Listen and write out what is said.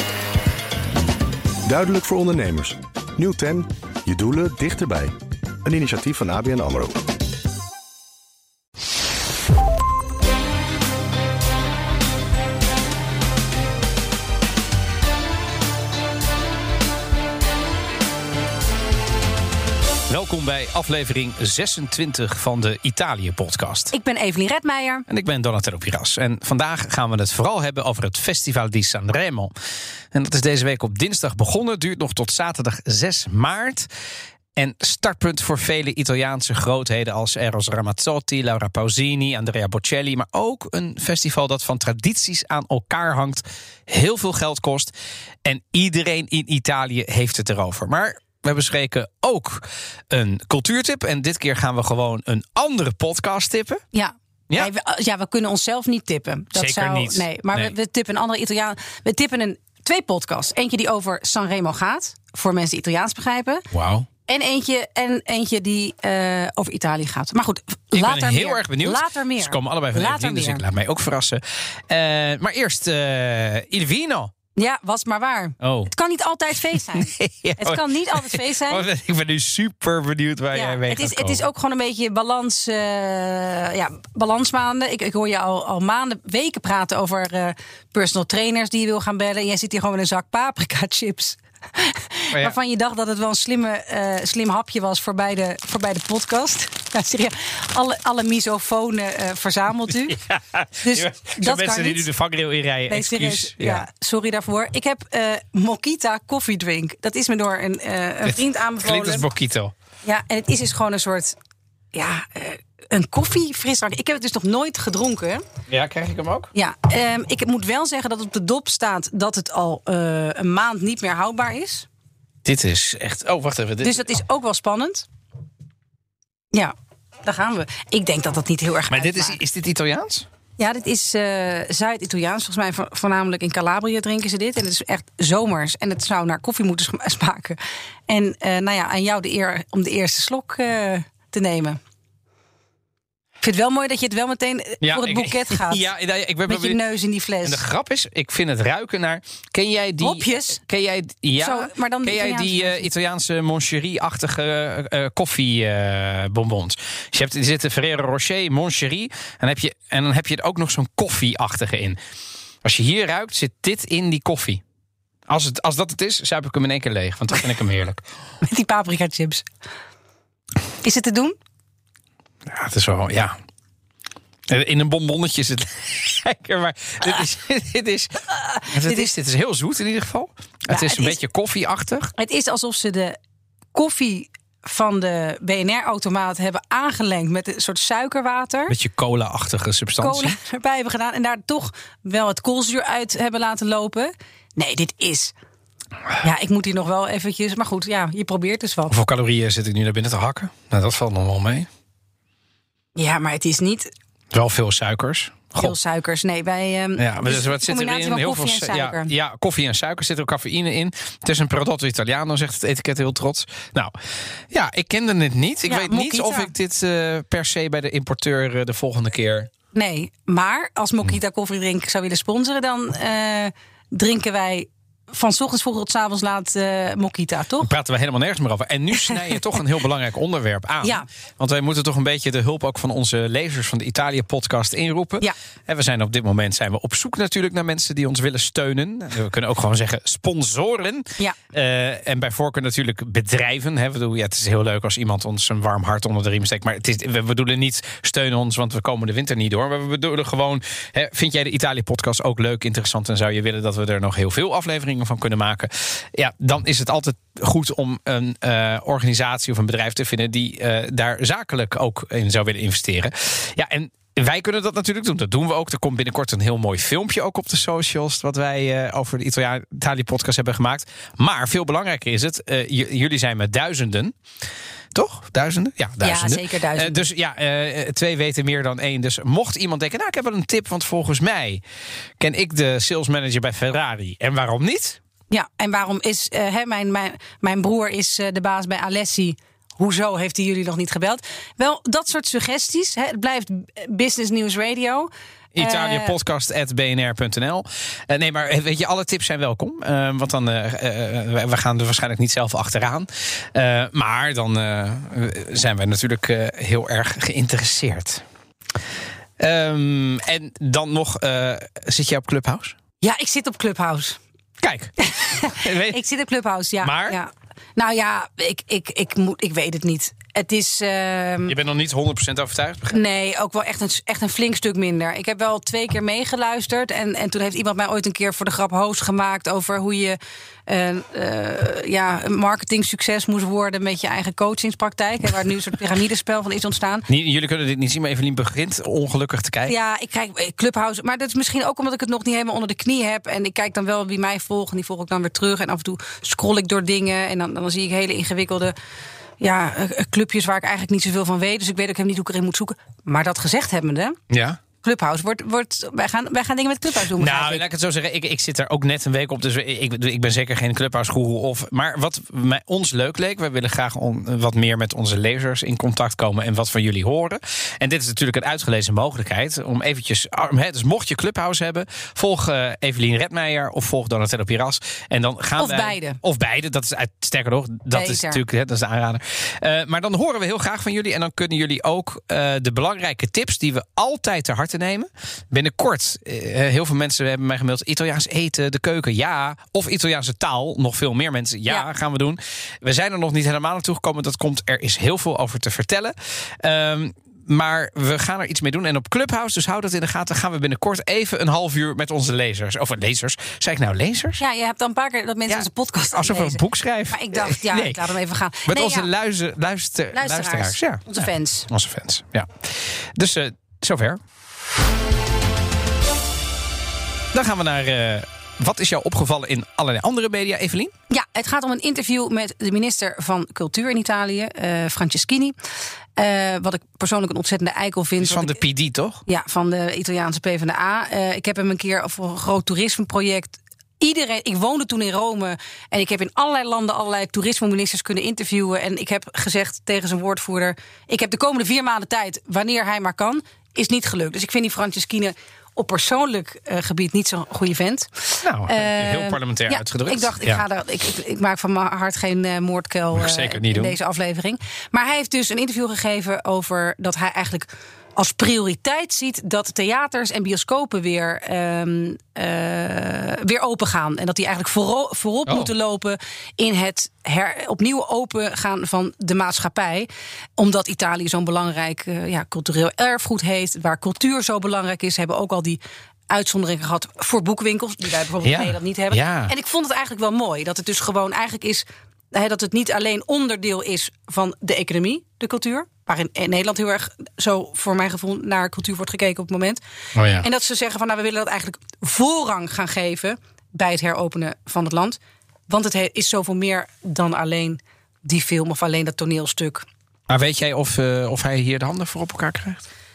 Duidelijk voor ondernemers. Nieuw 10. Je doelen dichterbij. Een initiatief van ABN AMRO. Aflevering 26 van de Italië-podcast. Ik ben Evelien Redmeijer. En ik ben Donatello Piras. En vandaag gaan we het vooral hebben over het Festival di Sanremo. En dat is deze week op dinsdag begonnen, duurt nog tot zaterdag 6 maart. En startpunt voor vele Italiaanse grootheden als Eros Ramazzotti, Laura Pausini, Andrea Bocelli. Maar ook een festival dat van tradities aan elkaar hangt, heel veel geld kost. En iedereen in Italië heeft het erover. Maar we bespreken ook een cultuurtip. En dit keer gaan we gewoon een andere podcast tippen. Ja. Ja? Nee, we, ja, we kunnen onszelf niet tippen. Dat Zeker zou, niet. Nee, maar Nee. We, we tippen een andere Italiaan. We tippen een twee podcasts. Eentje die over Sanremo gaat, voor mensen die Italiaans begrijpen. Wauw. En eentje, en eentje die eh, over Italië gaat. Maar goed, Ik later ben heel meer. erg benieuwd. Later meer. Ze komen allebei van Later Evelien, dus ik laat mij ook verrassen. Eh, maar eerst eh Il Vino. Ja, was maar waar. Oh. Het kan niet altijd feest zijn. Ja, Het kan niet altijd feest zijn. Oh, ik ben nu super benieuwd waar jij mee het, is, het is ook gewoon een beetje balans, eh, ja, balansmaanden. Ik, ik hoor je al, al maanden, weken praten over eh, personal trainers die je wil gaan bellen. En jij zit hier gewoon met een zak paprika chips. Ja. Waarvan je dacht dat het wel een slimme, eh, slim hapje was voor bij de, voor bij de podcast. Nou, serieus, alle, alle misofonen eh, verzamelt u. Dus Ja, dat kan mensen die niet. nu de vangrail inrijden, Nee, serieus. Ja. sorry daarvoor. Ik heb eh Mokita koffiedrink. Dat is me door een, een vriend aanbevolen. Klinkt als Bokito. Ja, en het is dus gewoon een soort. Ja, een koffiefrisdrank. Ik heb het dus nog nooit gedronken. Ja, krijg ik hem ook? Ja, ehm, ik moet wel zeggen dat op de dop staat dat het al eh, een maand niet meer houdbaar is. Dit is echt... Oh, wacht even. Dit... Dus dat is ook wel spannend. Ja, daar gaan we. Ik denk dat dat niet heel erg Maar dit is, is dit Italiaans? Ja, dit is eh, Zuid-Italiaans. Volgens mij vo- voornamelijk in Calabrië drinken ze dit. En het is echt zomers. En het zou naar koffie moeten sma- smaken. En eh, nou ja, aan jou de eer om de eerste slok te nemen. Ik vind het wel mooi dat je het wel meteen eh, voor het ik- boeket gaat. Ja, ja, ik ben met je neus in die fles. En de grap is, ik vind het ruiken naar. Ken jij die? Hopjes? Ken jij ja? Zo, maar dan ken jij die Italiaanse eh. Italiaanse moncherie-achtige eh, koffiebonbons? Dus je hebt er zitten Ferrero Rocher, moncherie, en heb je en dan heb je er ook nog zo'n koffieachtige in. Als je hier ruikt, zit dit in die koffie. Als, het, als dat het is, zuip ik hem in één keer leeg, want dan vind ik hem heerlijk. Met die paprika chips. Is het te doen? Ja, het is wel, ja. In een bonbonnetje is het lekker, maar dit is, dit is, dit is, dit is heel zoet in ieder geval. Het is een beetje koffieachtig. Het is alsof ze de koffie van de BNR-automaat hebben aangelengd met een soort suikerwater. Beetje cola-achtige substantie. Cola erbij hebben gedaan en daar toch wel het koolzuur uit hebben laten lopen. Nee, dit is. Ja, ik moet hier nog wel eventjes. Maar goed, ja, je probeert dus wat. Hoeveel calorieën zit ik nu naar binnen te hakken? Nou, dat valt nog wel mee. Ja, maar het is niet Wel veel suikers. veel Goh. suikers. Nee, bij. ehm, Ja, maar dus wat zit erin? Heel koffie veel en suiker. Ja, ja, koffie en suiker. Er zit ook cafeïne in. Het is een prodotto italiano, zegt het etiket heel trots. Nou, ja, ik kende het niet. Ik Ja, weet niet of ik dit eh, per se bij de importeur eh, de volgende keer. Nee, maar als Mokita koffiedrink zou willen sponsoren, dan eh, drinken wij van 's ochtends vroeg tot 's avonds laat eh Mokita, toch? praten we helemaal nergens meer over. En nu snij je toch een heel belangrijk onderwerp aan. Ja. Want wij moeten toch een beetje de hulp ook van onze lezers van de Italië-podcast inroepen. Ja. En we zijn op dit moment zijn we op zoek natuurlijk naar mensen die ons willen steunen. We kunnen ook gewoon zeggen sponsoren. Ja. Eh, en bij voorkeur natuurlijk bedrijven. Hè. We bedoel, ja, het is heel leuk als iemand ons een warm hart onder de riem steekt. Maar het is, we bedoelen niet steun ons, want we komen de winter niet door. Maar we bedoelen gewoon, hè, vind jij de Italië-podcast ook leuk, interessant... en zou je willen dat we er nog heel veel afleveringen van kunnen maken... ja, dan is het altijd goed om een eh, organisatie of een bedrijf te vinden... die eh, daar zakelijk ook in zou willen investeren. Ja, en wij kunnen dat natuurlijk doen. Dat doen we ook. Er komt binnenkort een heel mooi filmpje ook op de socials. Wat wij eh, over de Italië-podcast hebben gemaakt. Maar veel belangrijker is het. jullie zijn met duizenden. Toch? Duizenden? Ja, duizenden. zeker duizenden. Eh, dus ja, eh, twee weten meer dan één. Dus mocht iemand denken, nou, ik heb wel een tip. Want volgens mij ken ik de sales manager bij Ferrari. En waarom niet? Ja, en waarom is hè, mijn, mijn, mijn broer is de baas bij Alessi. Hoezo heeft hij jullie nog niet gebeld? Wel, dat soort suggesties. Hè, het blijft Business News Radio. Italië Eh, podcast.bnr.nl. Eh, nee, maar weet je, alle tips zijn welkom. Eh, want dan, eh, eh, we- gaan er waarschijnlijk niet zelf achteraan. Eh, maar dan eh, zijn wij natuurlijk eh, heel erg geïnteresseerd. Ehm, en dan nog, eh, zit jij op Clubhouse? Ja, ik zit op Clubhouse. Kijk. Ik zit op Clubhouse, ja. Maar? Ja. Nou ja, ik, ik, ik, moet, ik weet het niet. Het is. ehm, je bent nog niet 100% overtuigd? Nee, ook wel echt een, echt een flink stuk minder. Ik heb wel twee keer meegeluisterd. En, en toen heeft iemand mij ooit een keer voor de grap host gemaakt over hoe je eh, eh, ja, een marketing succes moest worden met je eigen coachingspraktijk. En waar nu een soort piramidespel van is ontstaan. Jullie kunnen dit niet zien, maar Evelien begint ongelukkig te kijken. Ja, ik kijk eh, Clubhouse. Maar dat is misschien ook omdat ik het nog niet helemaal onder de knie heb. En ik kijk dan wel wie mij volgt. En die volg ik dan weer terug. En af en toe scroll ik door dingen. En dan, dan zie ik hele ingewikkelde ja, eh, eh, clubjes waar ik eigenlijk niet zoveel van weet. Dus ik weet ook helemaal niet hoe ik erin moet zoeken. Maar dat gezegd hebbende, Ja. Clubhouse wordt. wordt wij, gaan, wij gaan dingen met Clubhouse doen. Nou, ik. laat ik het zo zeggen. Ik, ik zit er ook net een week op. Dus ik, ik, ben zeker geen clubhouse-goeroe. Of, maar wat mij, ons leuk leek. We willen graag on- wat meer met onze lezers in contact komen. En wat van jullie horen. En dit is natuurlijk een uitgelezen mogelijkheid. Om eventjes... Hè, dus mocht je clubhouse hebben. Volg eh, Evelien Redmeijer. Of volg Donatello Piras. En dan gaan Of wij- beide. Of beide. Dat is uit, sterker nog. Dat is natuurlijk hè, dat is de aanrader. Eh, maar dan horen we heel graag van jullie. En dan kunnen jullie ook eh, de belangrijke tips die we altijd ter harte nemen. Binnenkort, eh, heel veel mensen hebben mij gemaild. Italiaans eten, de keuken, ja. Of Italiaanse taal, nog veel meer mensen. Ja, Ja. gaan we doen. We zijn er nog niet helemaal naartoe gekomen. Dat komt, er is heel veel over te vertellen. Ehm, maar we gaan er iets mee doen. En op Clubhouse, dus hou dat in de gaten, gaan we binnenkort even een half uur met onze lezers. Of lezers. Zeg ik nou lezers? Ja, je hebt dan een paar keer dat mensen Ja, onze podcast Alsof we een boek schrijven. Maar ik dacht, ja, Nee. ik laat hem even gaan. Met Nee, onze ja, luister, luister, luisteraars, luisteraars. Ja. onze fans. Onze fans, ja. Dus eh, zover. Dan gaan we naar... eh, wat is jou opgevallen in allerlei andere media, Evelien? Ja, het gaat om een interview met de minister van Cultuur in Italië, eh, Franceschini. Eh, wat ik persoonlijk een ontzettende eikel vind. Is van de ik- PD, toch? Ja, van de Italiaanse PvdA. Ik heb hem een keer voor een groot toerismeproject. Iedereen, ik woonde toen in Rome en ik heb in allerlei landen allerlei toerismeministers kunnen interviewen. En ik heb gezegd tegen zijn woordvoerder: Ik heb de komende vier maanden tijd, wanneer hij maar kan, is niet gelukt. Dus ik vind die Franceschine op persoonlijk eh, gebied niet zo'n goede vent. Nou, heel Eh, parlementair ja, uitgedrukt. Ik dacht, ik, Ja. ga daar, ik, ik, ik maak van mijn hart geen eh, moordkuil zeker niet in doen. deze aflevering. Maar hij heeft dus een interview gegeven over dat hij eigenlijk als prioriteit ziet dat theaters en bioscopen weer, eh, weer open gaan. En dat die eigenlijk voorop, voorop Oh. moeten lopen in het her, opnieuw open gaan van de maatschappij. Omdat Italië zo'n belangrijk eh, ja, cultureel erfgoed heeft, waar cultuur zo belangrijk is, hebben ook al die uitzonderingen gehad voor boekwinkels, die wij bijvoorbeeld Ja. in Nederland niet hebben. Ja. En ik vond het eigenlijk wel mooi dat het dus gewoon eigenlijk is dat het niet alleen onderdeel is van de economie, de cultuur. Waarin in Nederland heel erg zo voor mijn gevoel naar cultuur wordt gekeken op het moment. Oh ja. En dat ze zeggen van nou we willen dat eigenlijk voorrang gaan geven bij het heropenen van het land. Want het he- is zoveel meer dan alleen die film of alleen dat toneelstuk. Maar weet jij of, eh, of hij hier de handen voor op elkaar krijgt?